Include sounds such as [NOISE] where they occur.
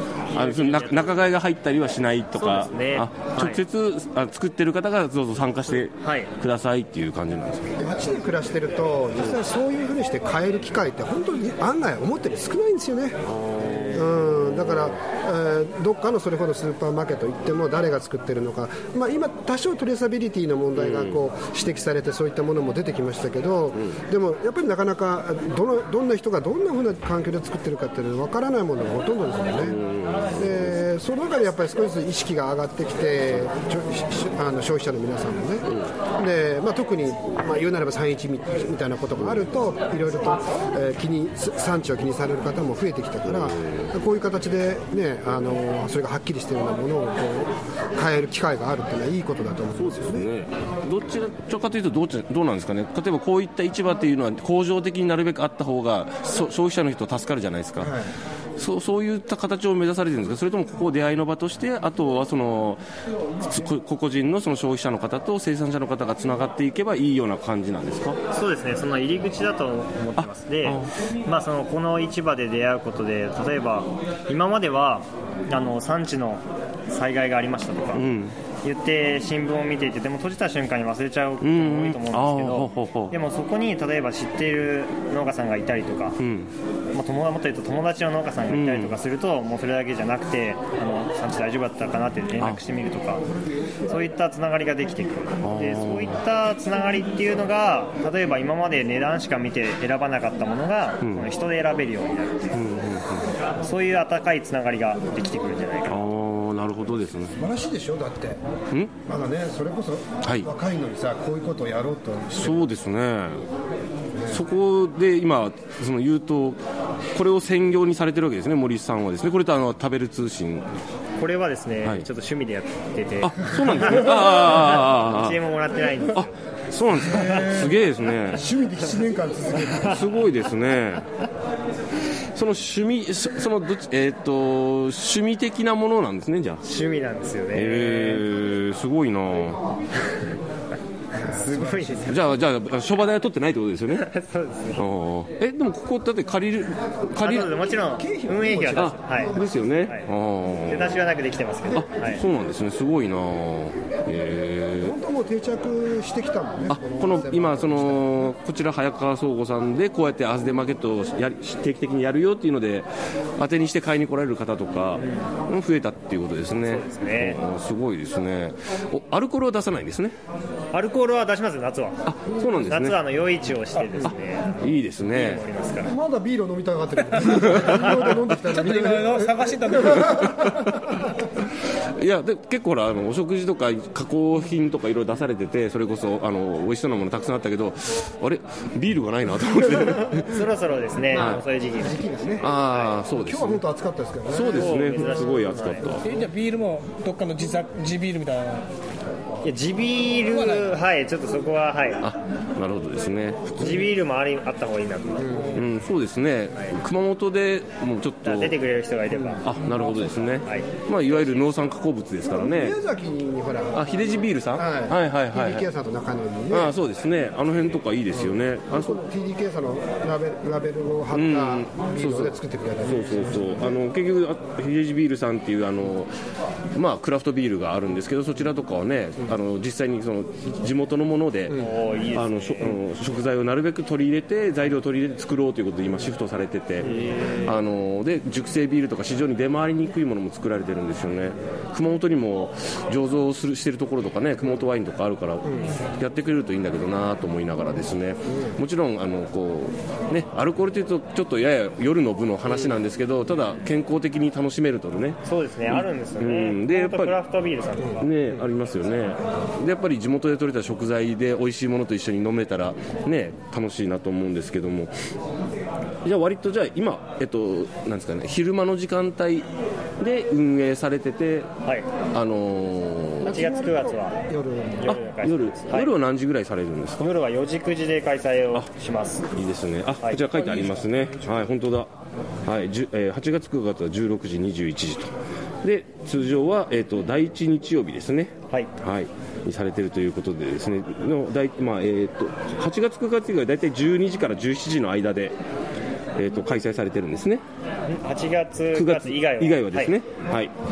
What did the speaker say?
あのそのな仲買が入ったりはしないとか、そうですねあはい直接、あ作ってる方がどうぞ参加してはいくださいっていう感じなんですか街で暮らしてると実際そういうふうにして買える機会って本当に案外思ったより少ないんですよねうんだから、えーどっかのそれほどスーパーマーケット行っても誰が作ってるのか、まあ、今、多少トレーサビリティの問題がこう指摘されてそういったものも出てきましたけど、でもやっぱりなかなかどのどんな人がどんなふうな環境で作ってるかっていうのは分からないものがほとんどですよね。でその中でやっぱり少しずつ意識が上がってきてちょししあの消費者の皆さんもね、でまあ、特に、まあ、言うなれば311みみたいなことがあるといろいろと、えー気にす産地を気にされる方も増えてきたからこういう形で、ね、あのそれがはっきりしてるようなものをこう買える機会があるっていうのはいいことだと思うんですよね。ね、どっちらかというとどっちどうなんですかね、例えばこういった市場というのは、向上的になるべくあった方が、そ消費者の人、助かるじゃないですか、はいそうそういった形を目指されてるんですか、それともここを出会いの場として、あとはそのつこ個々人のその消費者の方と生産者の方がつながっていけばいいような感じなんですか、そうですね、その入り口だと思ってます。で、まあそのこの市場で出会うことで、例えば今まではあの産地の災害がありましたとか。ん言って新聞を見ていてでも閉じた瞬間に忘れちゃうことも多いと思うんうんあーほううんですけど、ほうほうでもそこに例えば知っている農家さんがいたりとか、うん、まあ、友達もっと言うと友達の農家さんがいたりとかすると、もうそれだけじゃなくてあの産地大丈夫だったかなって連絡してみるとかそういったつながりができてくるでそういったつながりっていうのが例えば今まで値段しか見て選ばなかったものが、この人で選べるようになるっていう、そういう温かいつながりができてくるんじゃないかあなーなるほどですね、素晴らしいでしょだってんまだねそれこそはい若いのにさこういうことをやろうとそうですね、そこで今、その言うと、これを専業にされてるわけですね、森さんはですね、これとあの食べる通信。これはですね、はいちょっと趣味でやっててあ、そうなん [LAUGHS] ですね。ああああああ1円ももらってないんですけどあそうなんですか。すげえですね。趣味で7年間続けるすごいですね。その趣味、そそのどっち、えーっ、と、趣味的なものなんですね、じゃあ。趣味なんですよね、えー、すごいなすごいですねじゃあ、じゃあ、諸場代は取ってないってことですよね。そうですねおーえ、でもここ、だって借りる、あ借りそうでる、すもちろん運営費は出すはあ、いですよね。いあー出だしはなくできてますけど、はあ、いそうなんですね。すごいなぁえー本当もう定着してきたもんねあこの今そのこちら早川倉庫さんでこうやってアズデマーケットをやり定期的にやるよっていうので当てにして買いに来られる方とかも増えたっていうことですねすねおすごいですねおアルコールは出さないんですねアルコールは出しますよ夏はあそうなんです夏はあねの夜市をしてですねいいですねおりますからまだビールを飲みたがってるビールを飲んできたらみんな探してたんだけど、いやで結構ほらあのお食事とか加工品とかいろいろ出されててそれこそあの美味しそうなものたくさんあったけどあれビールがないなと思ってそろそろですね、はいそういう時期にああそうで今す日はね本当暑かったですけどねそうです珍しねいすごい暑かったえじゃあビールもどっかの自作自ビールみたいな、いや地ビールはいちょっとそこははいあなるほどですね地ビールもありあった方がいいなと、うん、そうですね、熊本でもうちょっと、出てくれる人がいれば、あなるほどですね、はいいまあ、いわゆる農産加工物ですからね、宮崎にほらあ秀治ビールさん、はいはいはいはい TDK さんと中野にねあそうですね、あの辺とかいいですよね、あそ TDK さんのラベルラベルを貼ったビールをね作ってくれたりそうそうそうあの結局あ秀治ビールさんっていうあの、まあ、クラフトビールがあるんですけどそちらとかはね、あの実際にその地元のもので,、あのしょあの食材をなるべく取り入れて材料を取り入れて作ろうということで今シフトされててあので熟成ビールとか市場に出回りにくいものも作られてるんですよね熊本にも醸造するしてるところとかね熊本ワインとかあるからやってくれるといいんだけどなと思いながらですねもちろんあのこう、ね、アルコールというとちょっとやや夜の部の話なんですけどただ健康的に楽しめるとねそうですねあるんですよね、うんででややっっぱぱりクラフトビールさんとか、ねありますよねでやっぱり地元で採れた食材で美味しいものと一緒に飲めたらね楽しいなと思うんですけどもじゃあ割とじゃあ今えっとなんですかね昼間の時間帯で運営されててはい、あのー8月9月は夜あ夜が開催夜はい夜は何時ぐらいされるんですか夜は4時9時で開催をしますいいですね。あ、はいこちら書いてありますね。はい、本当だ。はい、じゅえー8月9月は16時21時と。で、通常はえっ、と第一日曜日ですね。はいはい。にされてるということでですね。の大まあえっ、と8月9月以外だいたい12時から17時の間で。えー、と開催されてるんですね、 8月9月9月以外はですね、はい